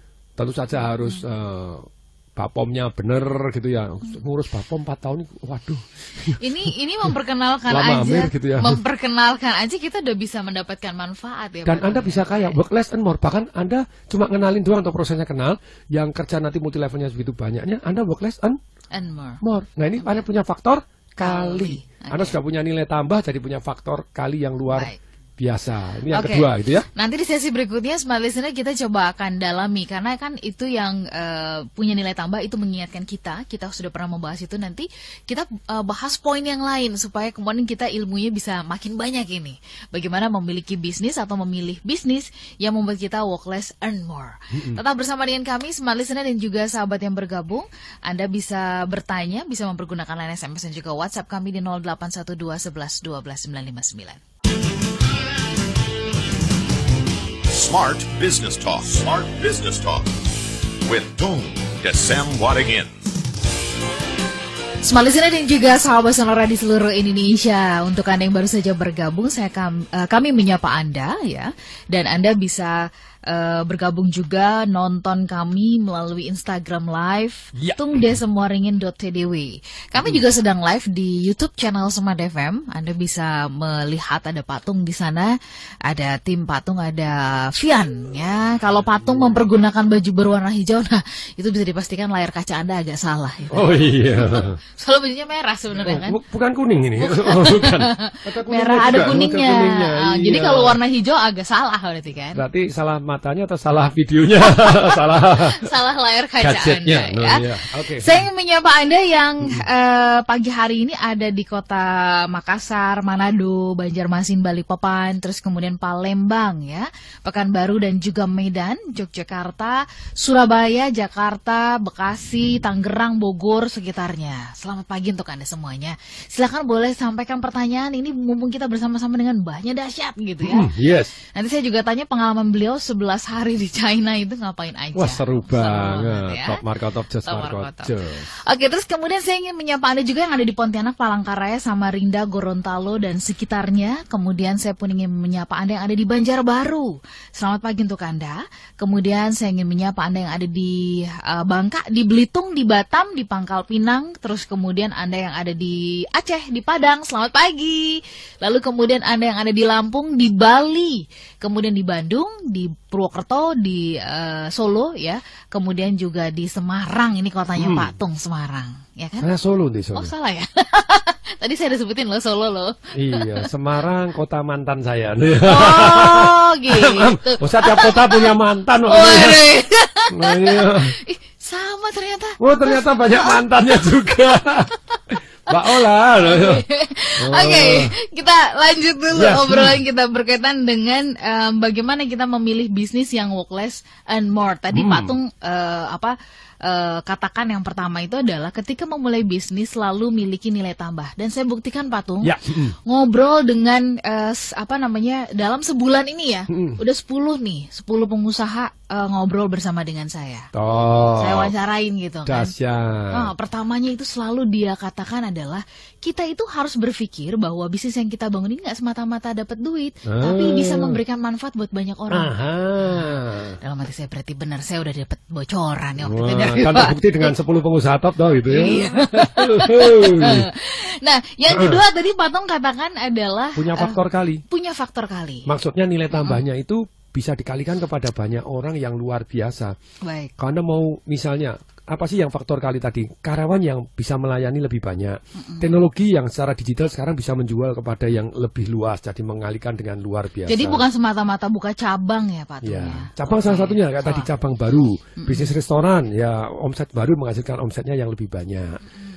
tentu saja harus eh, bapomnya bener gitu ya. Ngurus bapom 4 tahun, waduh. Ini ini memperkenalkan Lama aja, Amir gitu ya. memperkenalkan aja kita udah bisa mendapatkan manfaat ya. Dan Anda bisa kaya, work less and more. Bahkan Anda cuma ngenalin doang atau prosesnya kenal, yang kerja nanti multi levelnya segitu banyaknya, Anda work less and and more. more. Nah ini Anda punya faktor kali. Kali. Anda Oke. sudah punya nilai tambah, jadi punya faktor kali yang luar Baik. Biasa. Ini yang Oke. kedua gitu ya. Nanti di sesi berikutnya Smart Listener kita coba akan dalami karena kan itu yang eh, punya nilai tambah itu mengingatkan kita. Kita sudah pernah membahas itu nanti kita eh, bahas poin yang lain supaya kemudian kita ilmunya bisa makin banyak ini. Bagaimana memiliki bisnis atau memilih bisnis yang membuat kita work less earn more. Tetap bersama dengan kami Smart Listener dan juga sahabat yang bergabung. Anda bisa bertanya, bisa mempergunakan line SMS dan juga WhatsApp kami di 0812 11 12 959. Smart Business Talk. Smart Business Talk. With Tung Desem Wadding In. Smart Listener dan juga sahabat sonora di seluruh Indonesia Untuk Anda yang baru saja bergabung saya eh, Kami menyapa Anda ya Dan Anda bisa eh, bergabung juga Nonton kami melalui Instagram Live Ya. tungdesemwaringin.tdw Kami juga sedang live di YouTube channel Smart FM Anda bisa melihat ada patung di sana Ada tim patung, ada Vian ya Kalau patung mempergunakan baju berwarna hijau Nah itu bisa dipastikan layar kaca Anda agak salah ya. Oh iya. Soalnya bajunya merah sebenarnya kan. Bu- bukan kuning ini. Oh, bukan. Ada kuningnya Merah ada juga, kuningnya. kuningnya, iya. Jadi kalau warna hijau agak salah berarti kan. Berarti salah matanya atau salah videonya? salah Salah layar kaca gadgetnya. Anda No, ya. iya. Oke. Saya ingin menyapa Anda yang eh, pagi hari ini ada di kota Makassar, Manado, Banjarmasin, Balikpapan, terus kemudian Palembang ya, Pekanbaru dan juga Medan, Yogyakarta, Surabaya, Jakarta, Bekasi, Tangerang, Bogor sekitarnya. Selamat pagi untuk Anda semuanya. Silakan boleh sampaikan pertanyaan ini mumpung kita bersama-sama dengan mbahnya dahsyat gitu ya. Hmm, yes. Nanti saya juga tanya pengalaman beliau 11 hari di China itu ngapain aja. Wah seru banget. ya. Top Marco Top Just Top. Just. Oke, terus kemudian saya ingin menyapa Anda juga yang ada di Pontianak, Palangkaraya, Samarinda, Gorontalo, dan sekitarnya. Kemudian saya pun ingin menyapa Anda yang ada di Banjarbaru. Selamat pagi untuk Anda. Kemudian saya ingin menyapa Anda yang ada di uh, Bangka, di Belitung, di Batam, di Pangkal Pinang. Terus kemudian Anda yang ada di Aceh, di Padang. Selamat pagi. Lalu kemudian Anda yang ada di Lampung, di Bali. Kemudian di Bandung, di Purwokerto, di eh, Solo ya. Kemudian juga di Semarang. Ini kotanya Hmm. Pak Tung Semarang, ya kan? Saya Solo Oh Solo. salah ya. Tadi saya udah sebutin loh Solo loh. iya, Semarang kota mantan saya. Oh gitu. Usah tiap kota punya mantan. Oh, oh, iya. Nah, iya. Ih, sama ternyata. Oh ternyata banyak mantannya juga. Mbak Ola. Oke, kita lanjut dulu Yes. obrolan kita berkaitan dengan em, bagaimana kita memilih bisnis yang work less and more. Tadi Hmm. Patung eh, apa eh, katakan yang pertama itu adalah ketika memulai bisnis selalu miliki nilai tambah. Dan saya buktikan Patung Ya. ngobrol dengan s- apa namanya dalam sebulan ini ya, Hmm. udah 10 nih, 10 pengusaha eh, ngobrol bersama dengan saya. Toh. Saya wawancarain gitu kan. Ah, pertamanya itu selalu dia katakan adalah kita itu harus berpikir bahwa bisnis yang kita bangun ini nggak semata-mata dapat duit, tapi Ah. bisa memberikan manfaat buat banyak orang. Aha. Dalam hati saya berarti benar saya udah dapat bocoran ya waktu itu Wah, dari kan Pak. terbukti dengan 10 pengusaha top toh gitu ya. Iya. Nah, yang kedua tadi Patong katakan adalah Punya faktor kali. punya faktor kali. Maksudnya nilai tambahnya itu bisa dikalikan kepada banyak orang yang luar biasa. Baik. Anda mau misalnya apa sih yang faktor kali tadi? Karyawan yang bisa melayani lebih banyak. Teknologi yang secara digital sekarang bisa menjual kepada yang lebih luas, jadi mengalihkan dengan luar biasa. Jadi bukan semata-mata buka cabang ya Pak Tung, Ya, cabang salah Oke. satunya kayak tadi Wah. cabang baru, bisnis restoran ya omset baru menghasilkan omsetnya yang lebih banyak.